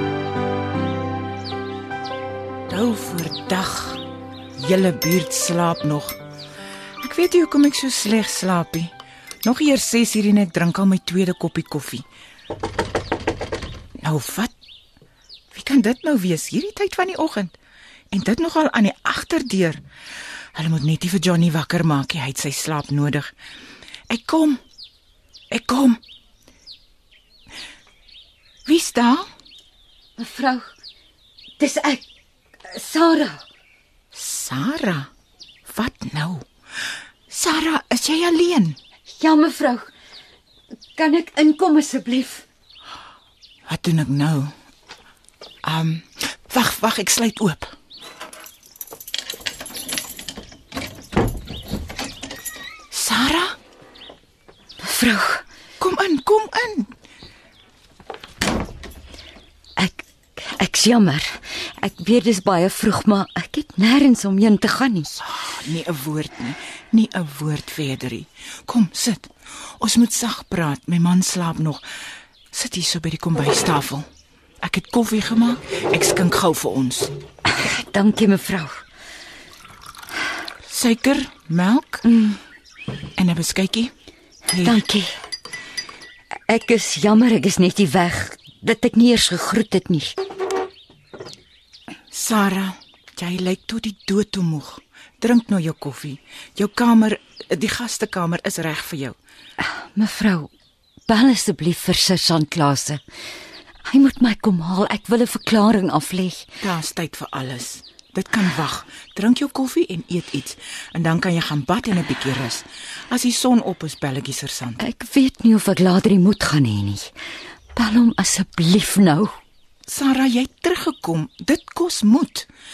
Dou vir dag. Julle buurt slaap nog. Ek weet nie hoekom ek so sleg slaap nie. Nog eers 6 uur en ek drink al my tweede koppie koffie. Nou wat? Wie kan dit nou wees hierdie tyd van die oggend? En dit nogal aan die agterdeur. Hulle moet net nie vir Johnny wakker maak nie. Hy het sy slaap nodig. Ek kom. Ek kom. Wie's daar? Mevrou, dis ek, Sarah. Sarah. Wat nou? Sarah, is jy alleen? Ja, mevrou. Kan ek inkom asseblief? Wat doen ek nou? Ehm, um, wag, wag, ek sluit oop. Sarah, Mevrou, kom in, kom in. ek ek's jammer. Ek weet dis baie vroeg, maar ek het nêrens omheen te gaan nie. Ah, Nie 'n woord nie, nie 'n woord verderie. Kom, sit. Ons moet sag praat. My man slaap nog. Sit hier so by die kombuistafel. Ek het koffie gemaak. Ek skink gou vir ons. Dankie, mevrou. Suiker, melk mm. en 'n beskuitjie. Hier. Dankie. Ek is jammer ek is net nie weg dat ek nie eers gegroet het nie. Sarah, jy lyk tot die dood toe moeg. Drink nou jou koffie. Jou kamer, die gastekamer is reg vir jou. Mevrou, bel asseblief vir Susan Klase. Hy moet my kom haal. Ek wil 'n verklaring aflê. Daar's tyd vir alles. Dit kan wag. Drink jou koffie en eet iets en dan kan jy gaan bad en 'n bietjie rus. As die son op is, belletjies versand. Ek weet nie of ek later die moed gaan hê nie. Bel hom asseblief nou. Sarah, jy het teruggekom. Dit kos moed.